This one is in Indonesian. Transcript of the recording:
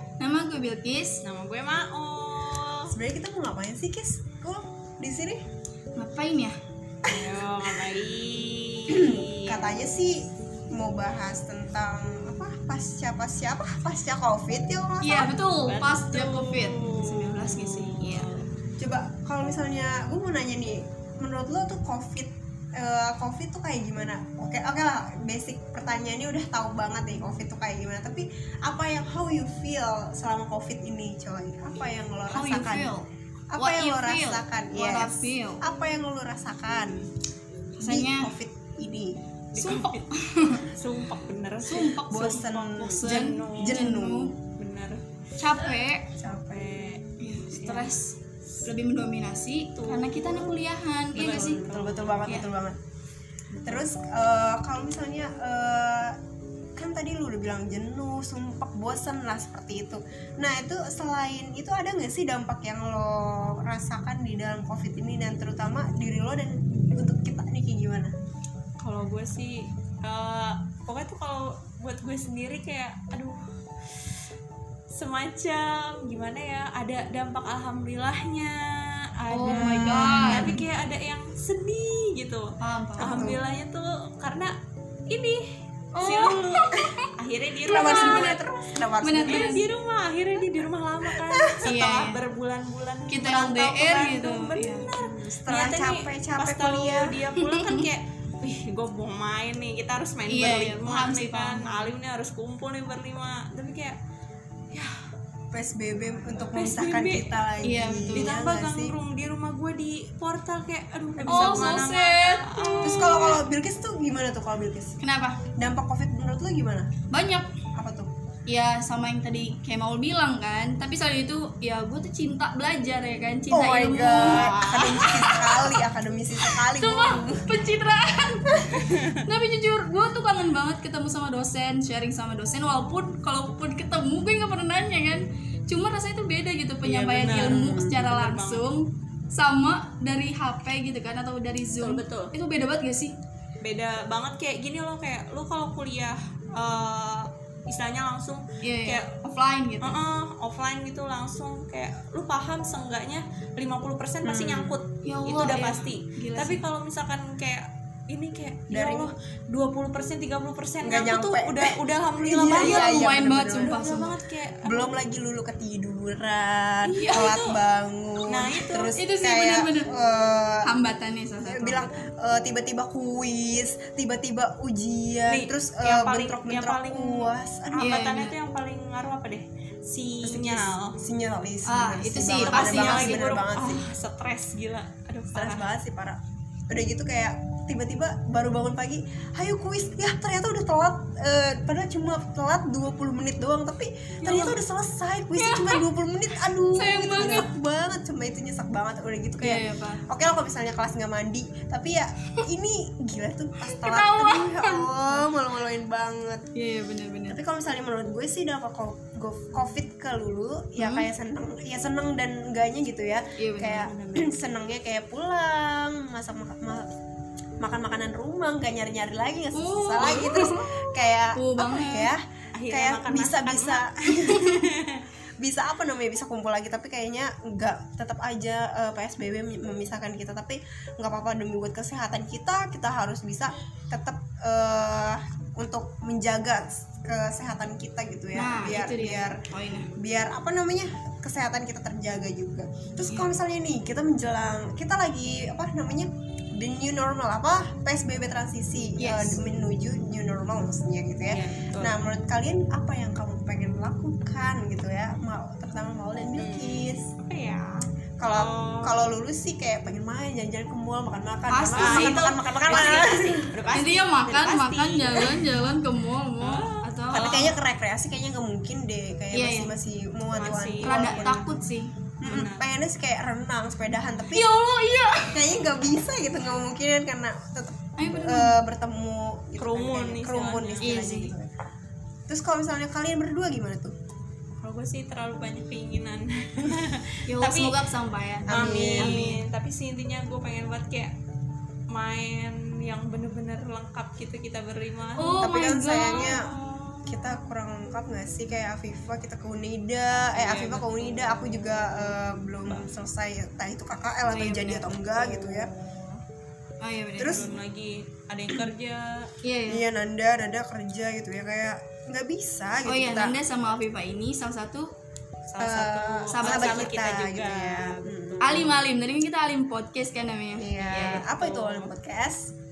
Nama gue Bilkis. Nama gue Mao. Sebenarnya kita mau ngapain sih, Kis? Kok di sini? Ngapain ya? Ayo, Iya. ngapain? Katanya sih mau bahas tentang apa? Pasca pasca apa? Pasca Covid ya, kalau nggak Iya salah. betul. Betul. Pas dia covid 19 gitu sih. Iya. Coba kalau misalnya gue mau nanya nih, menurut lo tuh Covid eh, Covid tuh kayak gimana? Oke, oke lah, basic pertanyaannya udah tahu banget nih Covid tuh kayak gimana. Tapi apa yang how you feel selama Covid ini, coy? Apa yang lo How rasakan? you feel? Apa What yang you lo feel? rasakan? What I Yes. feel? Apa yang lo rasakan Rasanya di Covid ini? Sumpah. Sumpah bener. Sumpah, Bosen, bosen, jenuh, jenuh, Bener. iya. capek, Capek. ya, stres lebih mendominasi karena kita nih kuliahan, iya gak sih? betul betul banget Iya. betul banget terus eh, kalau misalnya eh, kan tadi lu udah bilang jenuh sumpah bosan lah seperti itu nah itu selain itu ada nggak sih dampak yang lo rasakan di dalam covid ini dan terutama diri lo dan untuk kita nih kayak gimana Kalau gue sih, eh, pokoknya tuh kalau buat gue sendiri kayak, aduh, semacam gimana ya? Ada dampak alhamdulillahnya. Ada, Oh my God. Tapi kayak ada yang sedih gitu. Paham, paham. Alhamdulillahnya tuh karena ini Oh. si Lulu. akhirnya di kenapa rumah harus dimana terus kenapa harus Bener. Akhirnya Kan di rumah akhirnya dia di rumah lama kan setelah iya. berbulan-bulan Kita merantau ke LDR Bandung, gitu, iya. bener setelah Ternyata nih, capek capek pas tahu kuliah dia pulang kan kayak wih gue mau main nih kita harus main Iya, iya, berlima paham nih sih, kan paham. alim nih harus kumpul nih berlima tapi kayak Iya psbb untuk PSBB. memisahkan kita lagi Iya, betul. ya ditambah nggak sih? gangrum di rumah gue di portal kayak aduh nggak bisa Oh, so kemana-mana. Ya sad. kan. terus kalau kalau Bilkis tuh gimana tuh kalau Bilkis Kenapa? dampak covid menurut lo gimana Banyak apa tuh ya sama yang tadi kayak mau bilang kan tapi selain itu ya gue tuh cinta belajar ya kan oh cinta my ilmu god, Wah. akademisi sekali, akademisi sekali. Sumpah, Bu. pencitraan Tapi jujur, gue tuh kangen banget ketemu sama dosen Sharing sama dosen, walaupun Kalaupun ketemu, gue gak pernah nanya kan Cuma rasanya tuh beda gitu Penyampaian Iya, benar. ilmu secara Benar langsung Sama dari HP gitu kan Atau dari Zoom Betul, betul. Itu beda banget gak sih? beda banget kayak gini loh kayak lu kalau kuliah eh, istilahnya langsung Iya, iya. kayak offline gitu Heeh, offline gitu langsung kayak lu paham seenggaknya 50% pasti Hmm. nyangkut. Ya Allah, itu udah iya. pasti. Gila Tapi sih. kalau misalkan kayak ini kayak Dari- dari ya Allah, 20% 30% Nggak nyangkut tuh nyampe. udah udah alhamdulillah Iya, banget. iya, iya, lumayan bener-bener. banget sumpah, Udah sumpah. banget kayak Belum lagi lulu ketiduran, Iya, telat itu. bangun. Nah, itu. terus Itu sih kayak bener-bener. eh, Hambatannya salah satu bilang eh, tiba-tiba kuis, tiba-tiba ujian, Nih, terus eh, yang paling- yang bentrok-bentrok Ah, paling- uas. Aduh, Iya, hambatannya iya. tuh yang paling ngaruh apa deh? Sinyal. sinyal is. Ah, bener itu sih sih, banget, bener pasti Sinyal banget, lagi bener buruk. banget Iya, sih. Ah, stres gila. Aduh, stres parah. banget sih parah udah gitu kayak tiba-tiba baru bangun pagi ayo kuis ya ternyata udah telat eh, padahal cuma telat 20 menit doang tapi ternyata udah selesai kuisnya cuma 20 menit aduh Ya Sayang itu banget. nyesek banget cuma itu nyesek banget udah gitu Iya, kayak iya, Pak. Oke lah kalau misalnya kelas nggak mandi, tapi ya ini gila tuh pas telat Ketawa. aduh, ya Allah malu-maluin banget. Iya, iya, bener-bener Tapi kalau misalnya menurut gue sih dampak ko- go- covid ke lulu ya Hmm. kayak seneng ya seneng dan enggaknya gitu ya. Iya, bener. kayak senengnya kayak pulang, masak makan makan makanan rumah, nggak nyari-nyari lagi, nggak susah Uh. lagi terus kayak Uh, apa banget. ya? Akhirnya kayak makan bisa masakan bisa bisa apa namanya bisa kumpul lagi tapi kayaknya nggak tetap aja eh, psbb mem- memisahkan kita tapi nggak apa-apa demi buat kesehatan kita kita harus bisa tetap eh, untuk menjaga s- kesehatan kita gitu ya Nah, biar itu dia biar poinnya. biar apa namanya kesehatan kita terjaga juga Iya. terus kalau misalnya nih kita menjelang kita lagi apa namanya the new normal apa psbb transisi eh, Yes. menuju new normal maksudnya gitu ya Iya, betul. nah menurut kalian apa yang kamu pengen lakukan gitu ya mau terutama mau Hmm. dan Bilkis Apa ya? kalau Oh. kalau lulus sih kayak pengen main jalan-jalan ke mall makan-makan makan, Pasti sih makan, itu. makan makan makan Pasti, makan. pasti. Udah pasti. Intinya makan, Udah pasti. Ah, makan, jalan-jalan ke mall, mall atau tapi kayaknya ke rekreasi kayaknya nggak mungkin deh kayak Oh. Iya, masih iya. masih mewanti-wanti Masih. rada walaupun- takut sih. Mm-mm, pengennya sih kayak renang sepedahan tapi Ya Allah, iya. kayaknya nggak bisa gitu nggak mungkin karena tetap Ayo bener. eh, bertemu gitu kan, Kerumun kayak kerumun istilahnya. istilahnya Iya sih. gitu kan. terus kalau misalnya kalian berdua gimana tuh Kalau kalau gue sih terlalu banyak keinginan Yo, Ya Tapi- semoga kesampaian. Amin. amin. tapi sih intinya gue pengen buat kayak main yang bener-bener lengkap gitu kita berlima Oh Tapi my kan god. sayangnya kita kurang lengkap nggak sih kayak Afifa kita ke Unida eh Iya, Afifa ke betul. Unida aku juga eh, belum selesai entah itu KKL atau Iya, jadi benar. atau enggak gitu ya Oh iya benar. Terus- belum lagi ada yang kerja Iya iya. iya Nanda Nanda kerja gitu ya kayak nggak bisa gitu Oh iya, kita Nanda sama Afifa ini salah satu salah satu eh, sahabat kita gitu ya. Betul. alim alim. Tadi kan kita alim podcast kan namanya. iya apa itu awal podcast